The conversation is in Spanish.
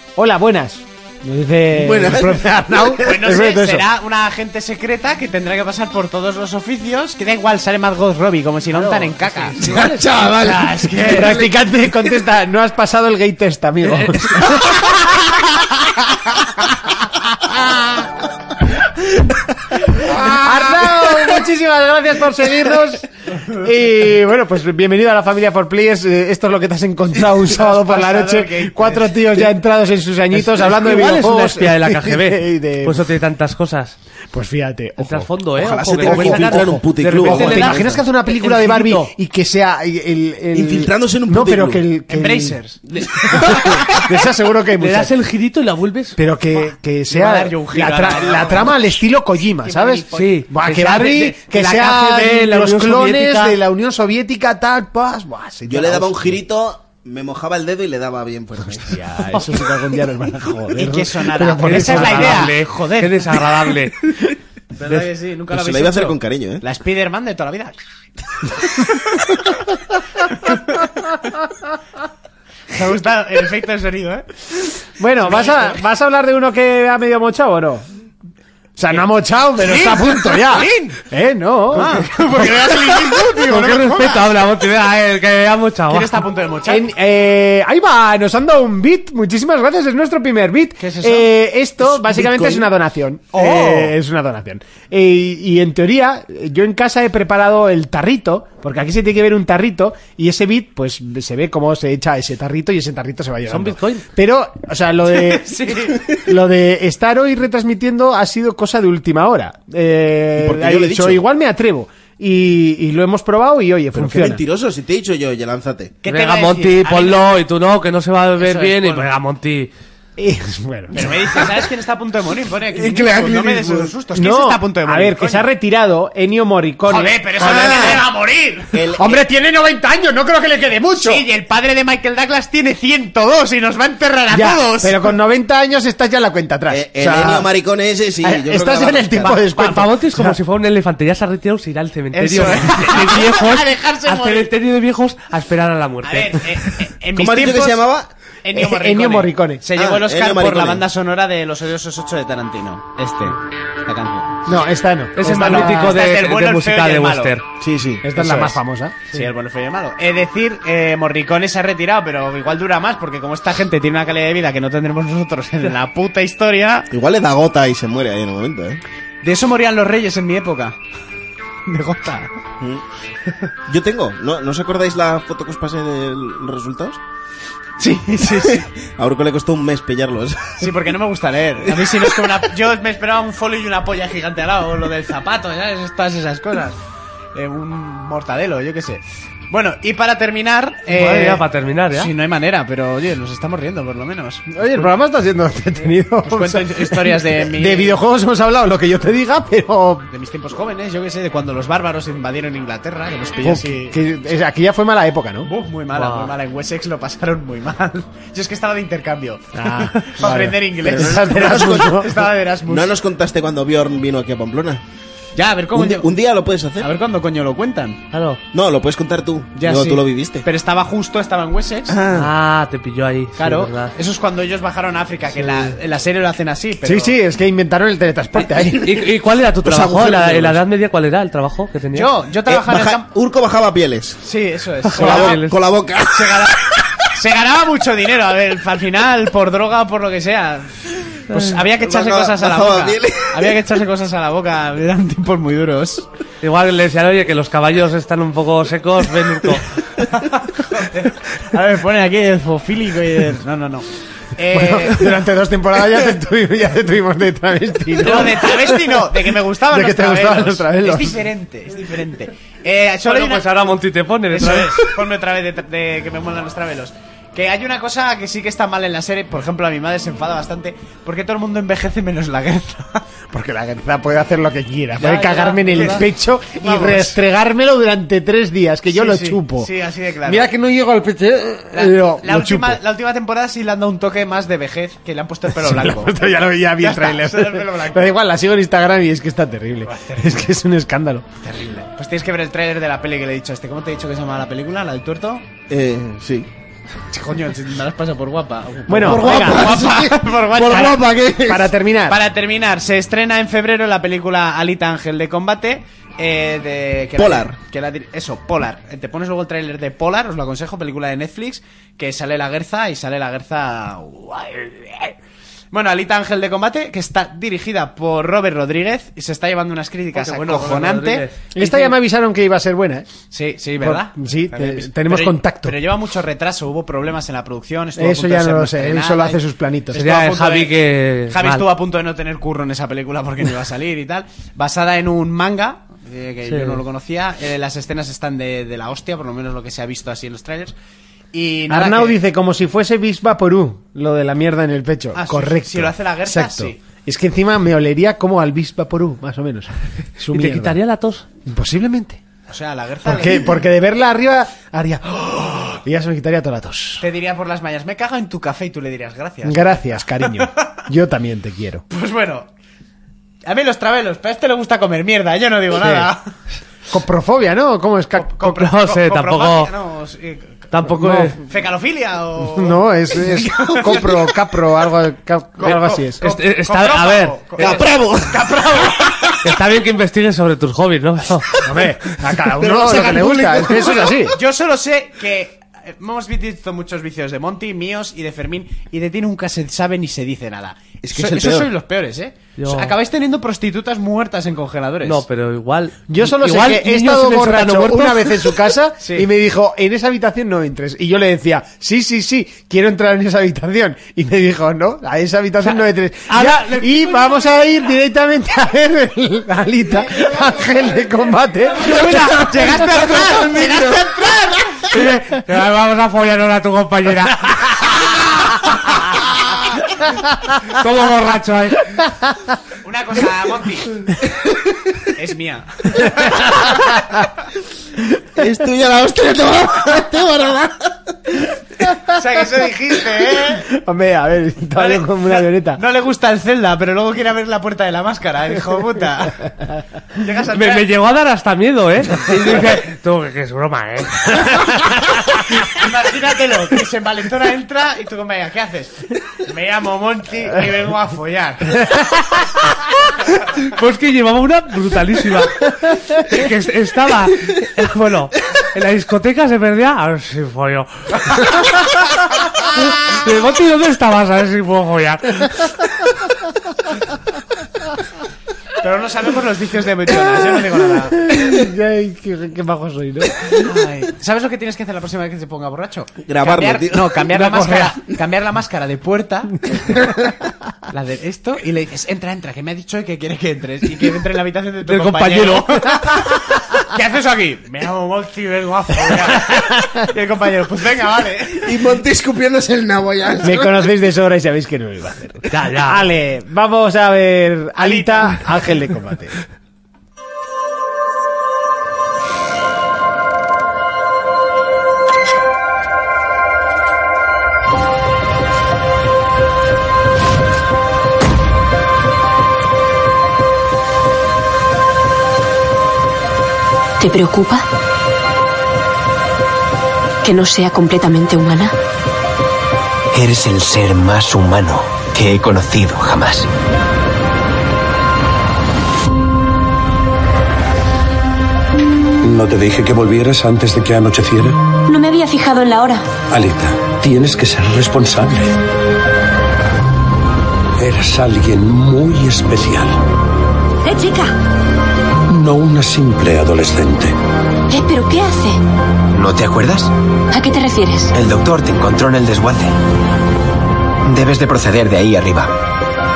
Hola, buenas. Nos dice Buenas. el profe Arnau. Pues no Es sé, verdad eso. será una agente secreta que tendrá que pasar por todos los oficios. Que da igual, sale Margot Robbie, como si no untan en caca. Chaval, es que- El practicante contesta, no has pasado el gay test, amigo. Arnau, muchísimas gracias por seguirnos. Y bueno, pues bienvenido a la familia por Players. Eh, Esto es lo que te has encontrado un sábado por la pasado el noche. gay Cuatro tíos ya entrados en sus añitos hablando de Igual es una videojuegos. espía de la y KGB. de- Por eso tiene tantas cosas. pues fíjate. El trasfondo, ¿eh? Ojalá Ojo, se que tenga pueden que sacar- infiltrar un puticlub de o repente algo le ¿Te dan- así. imaginas que hace una película de Barbie Encinito. y que sea el, el- Infiltrándose en un No, pero puticlub. que el. Que el- Embracers. De esa seguro que hay Le das muchas. el girito y la vuelves. Pero que, que iba a sea dar yo un giro la, ahora, tra- ¿no? la trama al estilo Kojima, ¿sabes? Sí. Buah, Que que sea Barbie, de- de- que la sea KGB, la los Unión clones Soviética. de la Unión Soviética, tal, pas, buah, sería Yo le la daba un hostia. girito, me mojaba el dedo y le daba bien fuerte. Eso sí que algún día nos van a joder. Y que sonara. Pero por Pero esa es la desagradable, idea. Joder. Qué desagradable. ¿Verdad que sí? Pero Nunca Pues lo se habéis la iba a hacer hecho. con cariño, ¿eh? La Spider-Man de toda la vida. Me ha gustado el efecto de sonido, ¿eh? Bueno, ¿vas a, ¿vas a hablar de uno que ha medio mochado o no? O sea, no ha mochado, pero está a punto ya. ¿Eh? No. Ah, Porque no has Con qué respeto hablamos, te vea eh, el que ha mochado. ¿Quién está a punto de mochar? En- eh, ahí va, nos han dado un bit. Muchísimas gracias, es nuestro primer bit. ¿Qué es eso? Eh, esto básicamente es una donación. Oh. Eh, es una donación. Eh, y en teoría, yo en casa he preparado el tarrito, porque aquí se tiene que ver un tarrito, y ese bit, pues se ve cómo se echa ese tarrito y ese tarrito se va llevando. Bitcoin? Pero, o sea, lo de, Sí. lo de estar hoy retransmitiendo ha sido cosa de última hora. Eh, ¿Y por qué ahí yo le he he dicho, dicho? igual me atrevo. Y, y lo hemos probado y oye, Pero qué funciona. mentiroso, si te he dicho yo, ya lánzate. Eh, ¿Qué te Venga, va a Monty, decir? A mí ponlo. Y tú no, que no se va a ver Eso es, bien. Y ponlo. venga, Monty. Y, bueno, Pero me dice, ¿sabes quién está a punto de morir? Pone aquí. Clint Eastwood. no me des esos sustos. ¿Quién No, se está a punto de morir? A ver, que coño? se ha retirado Ennio Morricone. Joder, pero eso no es que se va a morir. El- Hombre, tiene 90 años, no creo que le quede mucho. Sí, y el padre de Michael Douglas tiene 102 y nos va a enterrar a Ya, todos. pero con 90 años estás ya en la cuenta atrás. eh, O el sea, Enio Maricón ese, sí. yo eh, creo que estás la ya va en a el tiempo buscar. de Pa- descuento. pa' Monty es como si fuera un elefante. Ya se ha retirado, se irá al cementerio. Eso De, es. de viejos. A dejarse al morir. cementerio de viejos a esperar a la muerte. A ver, eh, eh, en mis ¿Cómo has dicho que tiempos, se llamaba? Ennio Eh, Morricone. Ennio Morricone. Se llevó Ah, el Oscar Ennio por la Morricone. banda sonora de Los Odiosos 8 de Tarantino. Este, la canción. No, esta no. Ese es Esta más no. mítico esta de, es del de bueno, el música feo y de el malo. western. Sí, sí. Esta es Eso la más es. famosa. Sí, el bueno, feo y el malo. Es decir, eh, Morricone se ha retirado, pero igual dura más, porque como esta gente tiene una calidad de vida que no tendremos nosotros en la puta historia... Igual le da gota y se muere ahí en un momento, ¿eh? De eso morían los reyes en mi época. De gota. Yo tengo, ¿no, ¿no os acordáis la foto que os pasé de los resultados? Sí, sí, sí. A Urco le costó un mes pillarlos. Sí, porque no me gusta leer. A mí sí no es como una... Yo me esperaba un folio y una polla gigante al lado, o lo del zapato, ¿sabes? Todas esas cosas. eh, un mortadelo, yo qué sé. Bueno, y para terminar... eh, Eh, Madre mía, para terminar, ¿ya? Sí, no hay manera, pero oye, nos estamos riendo por lo menos. Oye, el programa está siendo entretenido. Os cuento historias de mi- De videojuegos hemos hablado, lo que yo te diga, pero... De mis tiempos jóvenes, yo qué sé, de cuando los bárbaros invadieron Inglaterra, que nos pilló Uf, así... que- es- aquí ya fue mala época, ¿no? Buf, muy mala, Buah. muy mala. En Wessex lo pasaron muy mal. Yo es que estaba de intercambio. Ah, para vale. aprender inglés. Pero estás de Erasmus, ¿no? Estaba de Erasmus. No nos contaste cuando Bjorn vino aquí a Pamplona. Ya, a ver cómo. Un, di- yo- un día lo puedes A hacer. ver cuándo coño lo cuentan. Claro. No, lo puedes contar tú. Ya Digo, sí. tú lo viviste. Pero estaba justo, estaba en Wessex. Ah, te pilló ahí. sí, claro. verdad. eso es cuando ellos bajaron a África, que en la, en la serie lo hacen así. Pero... Sí, sí, es que inventaron el teletransporte ahí. ¿Y, y cuál era tu Los trabajo? ¿En la, agujeros en la negros. Edad Media cuál era el trabajo que tenías? Yo, yo Eh, trabajaba en el baja- campo. Urco bajaba pieles. Sí, eso es. Se Con la, ganaba- bo- con la boca. se ganaba, se ganaba mucho dinero. A ver, al final, por droga, por lo que sea. Pues había que echarse Bajaba- cosas a la bajaba boca. bien. Había que echarse cosas a la boca. Eran tiempos muy duros. Igual le decían, oye, que los caballos están un poco secos, ven Urco. Ahora me ponen aquí de zoofílico y de... No, no, no. Eh, Durante dos temporadas ya te tuvimos, ya te tuvimos de travesti, ¿no? no, de travesti no, de que me gustaban, De que los, te travelos. gustaban los travelos. Es diferente, es diferente. Eh, solo hay Bueno, una- pues ahora Monty te pone de Eso través. es, ponme otra vez de, tra- de que me muelan los travelos. Que hay una cosa que sí que está mal en la serie, por ejemplo, a mi madre se enfada bastante, porque todo el mundo envejece menos la guerra. Porque la pues, gente puede hacer lo que quiera. Puede ya, cagarme en el ¿verdad? pecho y Vamos. restregármelo durante tres días, que yo Sí, lo sí, chupo. Sí, así de claro. Mira que no llego al pecho, eh, la, lo, la lo chupo. última, la última temporada sí le han dado un toque más de vejez, que le han puesto el pelo blanco. Esto ya lo veía bien Ya está, trailer. solo el pelo blanco. Da igual, la sigo en Instagram y es que está terrible. Es que es un escándalo. Terrible. Pues tienes que ver el tráiler de la peli que le he dicho a este. ¿Cómo te he dicho que se llama la película? ¿La del tuerto? Eh, sí. Coño, si me la has pasado por guapa. Bueno, por venga, guapa. por guapa. Por Para- guapa, ¿qué es? Para terminar, Para terminar, se estrena en febrero la película Alita Ángel de Combate. eh, de, que la- Polar. que la dir- eso, Polar. Eh, Te pones luego el tráiler de Polar, os lo aconsejo, película de Netflix, que sale la Gerza y sale la Gerza... Bueno, Alita Ángel de Combate, que está dirigida por Robert Rodríguez y se está llevando unas críticas Porque Oh, bueno, Robert acojonantes. Rodríguez. esta ya me avisaron que iba a ser buena, ¿eh? Sí, sí, ¿verdad? Por- sí, También te- pis- tenemos contacto. Pero lleva mucho retraso, hubo problemas en la producción. estuvo a Eso punto de ya ser no lo sé, él estrenada solo y- hace sus planitos. eh. Estuvo a Sería el punto Javi de- que- Javi mal. estuvo a punto de no tener curro en esa película porque no iba a salir y tal. Basada en un manga, eh, que Sí. yo no lo conocía. eh, las escenas están de, de la hostia, por lo menos lo que se ha visto así en los trailers. Y nada, Arnau que- dice como si fuese Bisba Porú, lo de la mierda en el pecho. Ah, sí, Correcto. si lo hace la Gerta, Exacto. sí. Es que encima me olería como al Bisba Porú, más o menos. Su Y te mierda. quitaría la tos. Posiblemente. O sea, la Gerza ¿Por qué? le- Porque de verla arriba haría. ¡Oh! Y ya se me quitaría toda la tos. te diría por las mallas, me cago en tu café y tú le dirías gracias. Gracias, cariño. Yo también te quiero. Pues bueno. A mí los travelos, pero a este le gusta comer mierda, yo no digo nada. Coprofobia, ¿no? ¿Cómo es? ca- Compro- No sé, co- tampoco- coprofagia, no, sí, Tampoco No. es... ¿Fecalofilia o.? No, es, es copro, capro, algo, ca- Co- algo así es. co- Este- co- está- a ver. co- Eh, eh, ¡Capravo! Está bien que investigues sobre tus hobbies, ¿no? Hombre, a cada uno Pero no lo que sacan le gusta. es que eso es así. Yo solo sé que. Hemos visto muchos vicios de Monty, míos y de Fermín, y de ti nunca se sabe ni se dice nada. Es que So- es el esos peor. sois los peores, ¿eh? Yo- So- Acabáis teniendo prostitutas muertas en congeladores. No, pero igual... Yo solo igual sé que he niños estado en el sótano borracho muertos- una vez en su casa Sí. y me dijo, en esa habitación no entres. Y yo le decía, sí, sí, sí, quiero entrar en esa habitación. Y me dijo, no, a esa habitación no entres. ahora Ya, le- y vamos a ir directamente a ver el Alita, Ángel de Combate. ¡Llegaste a entrar! ¡Llegaste a entrar! Te Vamos a follar ahora a tu compañera. Todo borracho, ¿eh? Una cosa, Monty. es mía. es tuya la hostia, te va- te va a robar. O sea, que eso dijiste, ¿eh? Hombre, a ver, estaba yo le- como una violeta. no le gusta el Zelda, pero luego quiere abrir la puerta de la máscara, el hijo de puta. Llegas a Me, entrar- me llegó a dar hasta miedo, ¿eh? Y dije, tú, que es broma, ¿eh? Imagínatelo, que se envalentona entra y tú como "Venga, ¿qué haces? Me llamo Monty y vengo a follar. Pues que llevaba una brutalísima. Que es- estaba. eh, Bueno, en la discoteca se perdía. A ver si follo. De Monty, ¿dónde estabas? A ver si puedo follar. Pero no sabemos los vicios de Metonas, yo no digo nada. Ay, "Pues, qué, qué bajo soy, ¿no? Ay, ¿Sabes lo que tienes que hacer la próxima vez que se ponga borracho? Grabarlo, cambiar, tío. No, cambiar la Una máscara, cambiar la máscara de puerta, la de esto, y le dices, entra, entra, que me ha dicho que quiere que entres, y que entre en la habitación de tu Del compañero. ¿Qué haces aquí? Me llamo Monty y vengo a follar. Y el compañero, pues venga, vale. Y Monty escupiéndose el nabo ya. Me conocéis de sobra y sabéis que no lo iba a hacer. Ya, ya. Vale, vamos a ver. Alita, ángel de combate. ¿Te preocupa? ¿Que no sea completamente humana? Eres el ser más humano que he conocido jamás. ¿No te dije que volvieras antes de que anocheciera? No me había fijado en la hora. Alita, tienes que ser responsable. Eras alguien muy especial, ¡Eh, chica! no una simple adolescente. ¿Eh, pero qué hace? ¿No te acuerdas? ¿A qué te refieres? El doctor te encontró en el desguace. Debes de proceder de ahí arriba.